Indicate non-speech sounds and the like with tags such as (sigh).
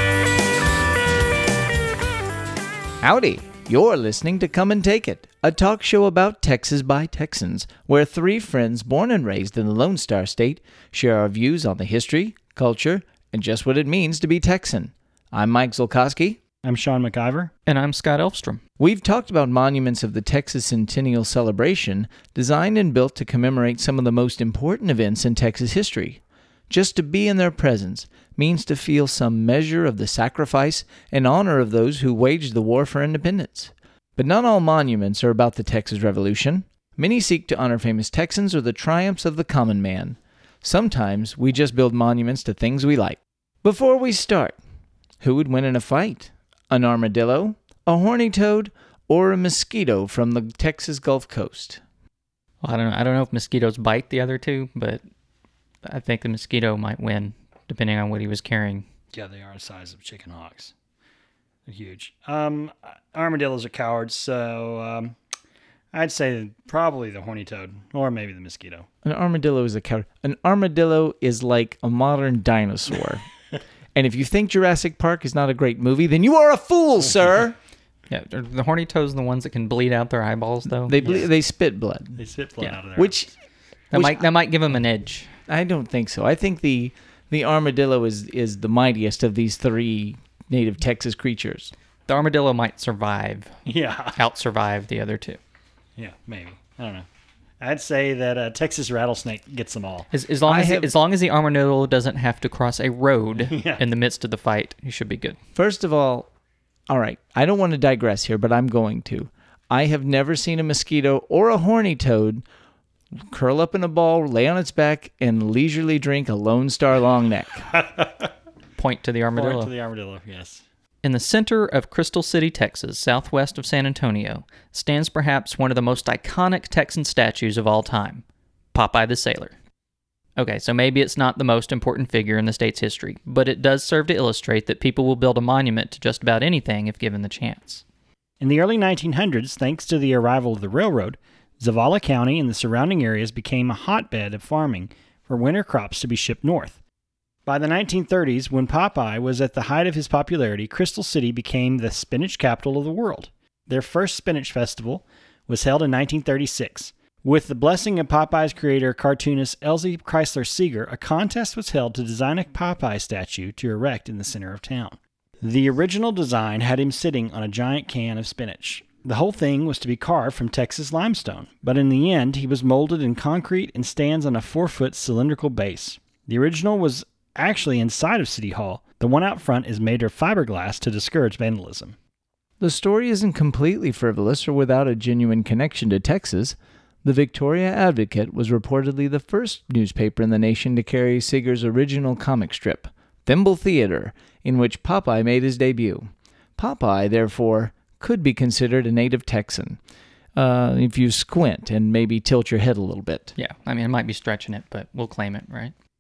Howdy. You're listening to Come and Take It, a talk show about Texas by Texans, where three friends born and raised in the Lone Star State share our views on the history, culture, and just what it means to be Texan. I'm Mike Zolkowski. I'm Sean McIver. And I'm Scott Elfstrom. We've talked about monuments of the Texas Centennial Celebration, designed and built to commemorate some of the most important events in Texas history. Just to be in their presence means to feel some measure of the sacrifice and honor of those who waged the war for independence. But not all monuments are about the Texas Revolution. Many seek to honor famous Texans or the triumphs of the common man. Sometimes we just build monuments to things we like. Before we start, who would win in a fight? An armadillo, a horny toad, or a mosquito from the Texas Gulf Coast? Well, I don't know. I don't know if mosquitoes bite the other two, but I think the mosquito might win, depending on what he was carrying. Yeah, they are the size of chicken hawks. They're huge. Um, armadillos are cowards, so um, I'd say probably the horny toad or maybe the mosquito. An armadillo is a coward. An armadillo is like a modern dinosaur. (laughs) and if you think Jurassic Park is not a great movie, then you are a fool, (laughs) sir. Yeah, are the horny toes are the ones that can bleed out their eyeballs, though. They ble- they spit blood, They spit blood Yeah. out of their which that which might that might give them an edge. I don't think so. I think the the armadillo is is the mightiest of these three native Texas creatures. The armadillo might survive, (laughs) Yeah, out survive the other two. yeah, maybe. I don't know. I'd say that a Texas rattlesnake gets them all. As, as long I as have- as long as the armadillo doesn't have to cross a road (laughs) Yeah. in the midst of the fight, he should be good. First of all, all right, I don't want to digress here, but I'm going to. I have never seen a mosquito or a horny toad curl up in a ball, lay on its back, and leisurely drink a Lone Star long neck. (laughs) Point to the armadillo. Point to the armadillo, yes. In the center of Crystal City, Texas, southwest of San Antonio, stands perhaps one of the most iconic Texan statues of all time Popeye the Sailor. Okay, so maybe it's not the most important figure in the state's history, but it does serve to illustrate that people will build a monument to just about anything if given the chance. In the early 1900s, thanks to the arrival of the railroad, Zavala County and the surrounding areas became a hotbed of farming for winter crops to be shipped north. By the 1930s, when Popeye was at the height of his popularity, Crystal City became the spinach capital of the world. Their first spinach festival was held in 1936. With the blessing of Popeye's creator, cartoonist Elzie Crisler Segar, a contest was held to design a Popeye statue to erect in the center of town. The original design had him sitting on a giant can of spinach. The whole thing was to be carved from Texas limestone, but in the end, he was molded in concrete and stands on a four foot cylindrical base. The original was actually inside of City Hall. The one out front is made of fiberglass to discourage vandalism. The story isn't completely frivolous or without a genuine connection to Texas. The Victoria Advocate was reportedly the first newspaper in the nation to carry Segar's original comic strip, Thimble Theater, in which Popeye made his debut. Popeye, therefore, could be considered a native Texan, uh, if you squint and maybe tilt your head a little bit. Yeah, I mean, it might be stretching it, but we'll claim it, right?